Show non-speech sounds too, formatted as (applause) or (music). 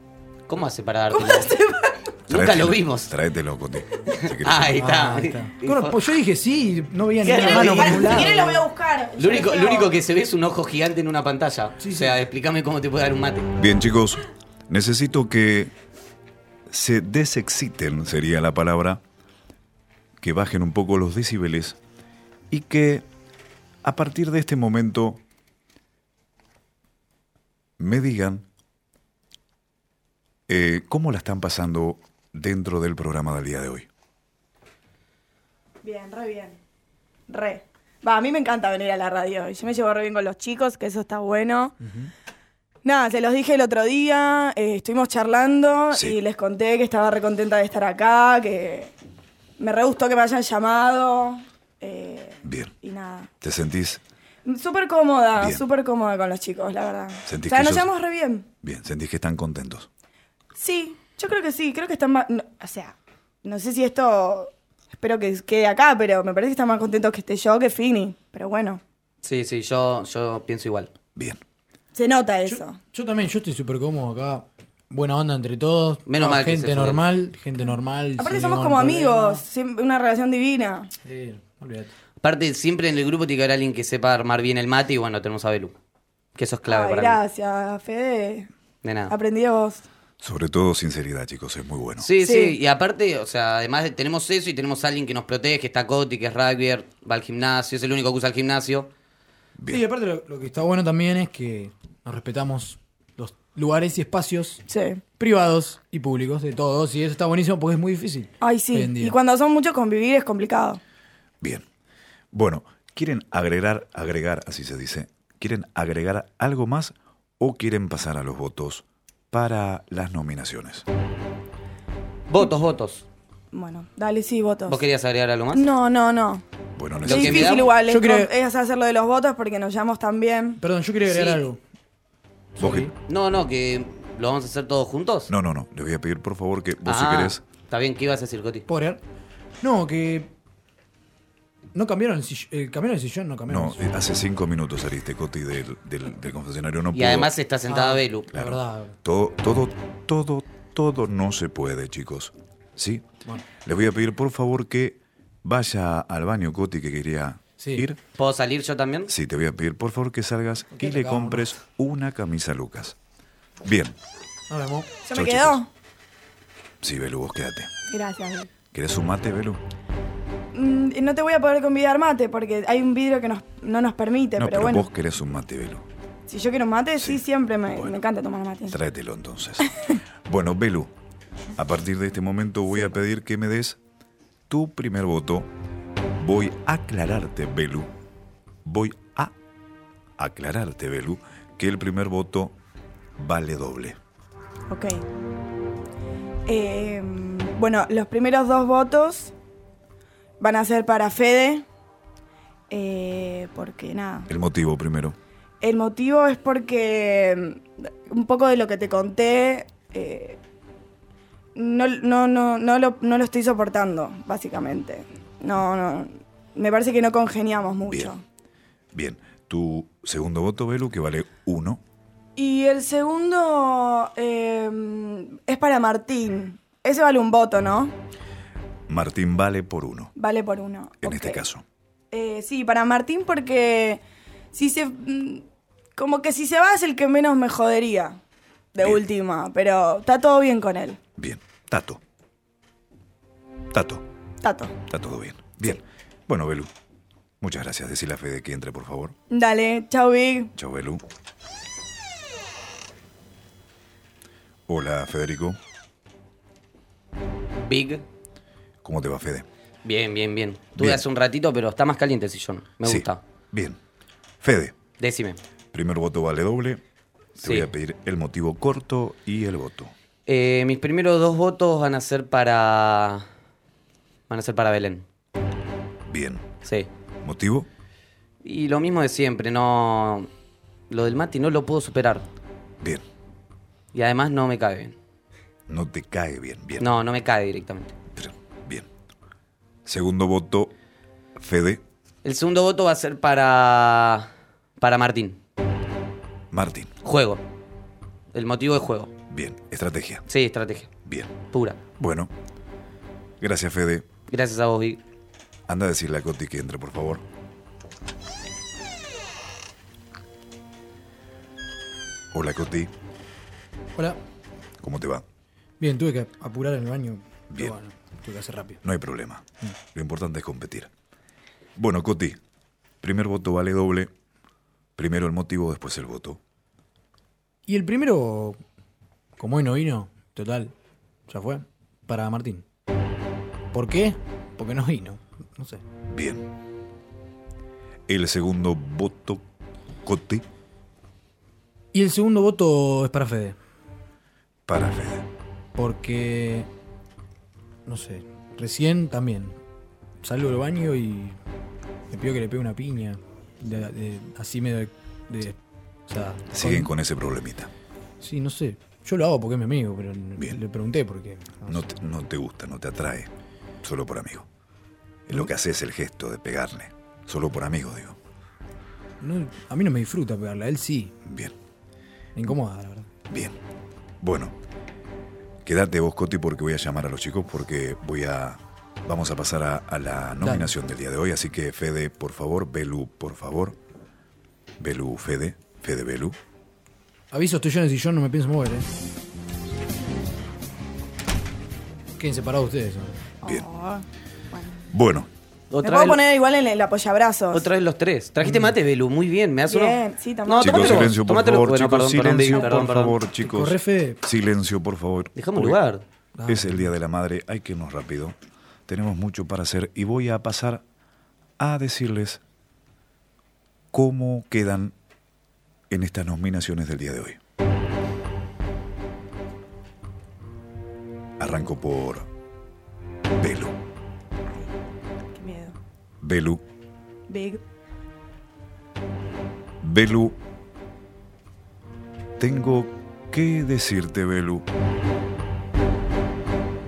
¿Cómo hace para darte? Nunca lo Tráetelo- vimos. Tráetelo, Coti. Si (laughs) querés. Ah, ahí está. Ah, ahí está. Bueno, pues yo dije sí, no veía Sí, ni una sí, mano sí. por Igual, un si lado. quieren los voy a buscar. Lo único, Yo lo les único hago. que se ve es un ojo gigante en una pantalla. o sea, explícame cómo te puede dar un mate. Bien, chicos, necesito que se desexciten, sería la palabra, que bajen un poco los decibeles y que a partir de este momento me digan eh, cómo la están pasando dentro del programa del día de hoy. Bien, re bien. Re. Va, a mí me encanta venir a la radio. Y yo me llevo re bien con los chicos, que eso está bueno. Nada, se los dije el otro día, eh, estuvimos charlando Sí. y les conté que estaba re contenta de estar acá, que me re gustó que me hayan llamado. eh, Bien, y nada. ¿te sentís Súper cómoda, Bien. súper cómoda con los chicos, la verdad. Sentís o sea, que nos ellos- llevamos re bien. bien? ¿Sentís que están contentos? Sí, yo creo que sí, creo que están más... no, o sea, no sé si esto... Espero que quede acá, pero me parece que están más contentos que esté yo que Fini. Pero bueno, Sí, sí, yo, yo pienso igual. Bien. se nota Yo, eso. yo también, yo estoy súper cómodo acá. Buena onda entre todos. Ah, Menos mal que Gente se fue. normal, gente normal. Aparte sin somos ningún como problema. amigos, siempre una relación divina. Sí, olvídate. Aparte, siempre en el grupo tiene que haber alguien que sepa armar bien el mate y bueno, tenemos a Belu. Que eso es clave Ay, para mí. Ah. gracias, Fede. De nada. Aprendí a vos. Sobre todo sinceridad, chicos, es muy bueno. Sí, sí, Sí. y aparte, o sea, además de- tenemos eso y tenemos a alguien que nos protege, está Coti, que es rugbyer, va al gimnasio, es el único que usa el gimnasio. Bien. Sí, aparte lo, lo que está bueno también es que nos respetamos los lugares y espacios Sí. privados y públicos de todos. Y eso está buenísimo porque es muy difícil. Ay, hoy sí. en día. Y cuando son muchos convivir es complicado. Bien. Bueno, ¿quieren agregar, agregar, así se dice? ¿Quieren agregar algo más o quieren pasar a los votos para las nominaciones? Votos, votos. Bueno, dale, sí, votos. ¿Vos querías agregar algo más? No, no, no. Bueno, Lo Es que necesito- difícil quedamos- igual, es, Yo creo- es hacer lo de los votos porque nos llamamos también. Perdón, yo quería agregar Sí. algo. vos Sorry. que- No, no, que lo vamos a hacer todos juntos. No, no, no. Les voy a pedir, por favor, que vos Ah, si querés... Está bien, ¿qué ibas a decir, Coti? Por No, que. No cambiaron el sillón. eh, cambiaron el sillón, no cambiaron. No, el eh, sillón. hace cinco minutos saliste, Coti, del, del, del confesionario. No Y pudo. además está sentada Ah. Belu. La verdad. Todo, todo, todo, todo no se puede, chicos. ¿Sí? Les voy a pedir, por favor, que vaya al baño, Coti, que quería Sí. ir. ¿Puedo salir yo también? Sí, te voy a pedir por favor que salgas Ok, y le acabamos. compres una camisa a Lucas. Bien. Nos vemos. ¿Se Chau, me quedó? chicos. Sí, Belu, vos quédate. Gracias. ¿Querés un mate, Belu? Mm, no te voy a poder convidar mate porque hay un vidrio que nos- no nos permite, no, pero, pero bueno. vos querés un mate, Belu. Si yo quiero un mate, sí, Sí. siempre me, Bueno. me encanta tomar mate. Tráetelo entonces. (laughs) bueno, Belu, a partir de este momento voy a pedir que me des tu primer voto. Voy a aclararte, Belu. Voy a aclararte, Belu, que el primer voto vale doble. Ok. Eh, bueno, los primeros dos votos van a ser para Fede. eh, porque nada. El motivo primero. El motivo es porque mm, un poco de lo que te conté eh, no, no, no, no, lo, no lo estoy soportando, básicamente. No, no. Me parece que no congeniamos mucho. Bien. Bien, tu segundo voto, Belu, que vale uno. Y el segundo eh, es para Martín. Ese vale un voto, ¿no? Martín vale por uno, Vale por uno. en Ok. este caso. Eh, sí, para Martín porque si se... mm, Como que si se va es el que menos me jodería. De Bien. última, pero está todo bien con él. Bien. Tato. Tato. Tato. Está todo bien. Bien. Bueno, Belu. Muchas gracias. Decirle a Fede que entre, por favor. Dale, chau Big. Chao, Belu. Hola, Federico. Big. ¿Cómo te va, Fede? Bien, bien, bien. Tuve Bien. hace un ratito, pero está más caliente el sillón. Me Sí. gusta. Bien. Fede, Decime. primer voto vale doble. Te Sí. voy a pedir el motivo corto y el voto. Eh, mis primeros dos votos van a ser para. Van a ser para Belén. Bien. Sí. ¿Motivo? Y lo mismo de siempre, no. Lo del Mati no lo puedo superar. Bien. Y además no me cae bien. No te cae bien, bien. No, no me cae directamente. Pero, bien. Segundo voto, Fede, El segundo voto va a ser para. para Martín. Martín. Juego. El motivo de juego. Bien. Estrategia. Sí, estrategia. Bien. Pura. Bueno. Gracias, Fede. Gracias a vos, Vic. Anda a decirle a Coti que entre, por favor. Hola, Coti. Hola. ¿Cómo te va? Bien, tuve que apurar en el baño. pero Bien. bueno, tuve que hacer rápido. No hay problema. Lo importante es competir. Bueno, Coti, primer voto vale doble. Primero el motivo, después el voto. Y el primero, como hoy no vino, total, ya fue, para Martín. ¿Por qué? Porque no vino, no sé. Bien. El segundo voto, Coti, Y el segundo voto es para Fede, para Fede. porque, no sé, recién también. Salgo del baño y le pido que le pegue una piña, de- de- así medio de... de- o sea, Siguen con- con ese problemita. Sí, no sé. Yo lo hago porque es mi amigo, pero Bien. le pregunté por qué. No te, no te gusta, no te atrae. Solo por amigo. Lo que hace es el gesto de pegarle. Solo por amigo, digo. No, a mí no me disfruta pegarla, a él sí. Bien, Me incomoda, la verdad. bien. Bueno, quédate vos, Coti, porque voy a llamar a los chicos porque voy a. Vamos a pasar a, a la nominación del día de hoy. Así que Fede, por favor. Belu, por favor. Belu, Fede. Fede, Belu. Avisos tuyos y yo no me pienso mover, eh. Queden separados ustedes. ¿no? Bien. Oh, bueno. Bueno, Me Otra puedo vez, poner igual en el apoyabrazos. otra vez los tres. Trajiste mate, Belu. Muy bien, me das uno. Bien, sí, también. No, Chicos, chicos, tomátelo vos, tomátelo- silencio, por favor. bueno, Chicos, perdón, perdón, silencio, Vic, perdón, por perdón. favor, chicos. Corre, Fede. Silencio, por favor. Dejame un Hoy lugar. Es el Día de la Madre, hay que irnos rápido. Tenemos mucho para hacer y voy a pasar a decirles cómo quedan en estas nominaciones del día de hoy. Arranco por Belu. Qué miedo. Belu, Big. Belu. Tengo que decirte, Belu.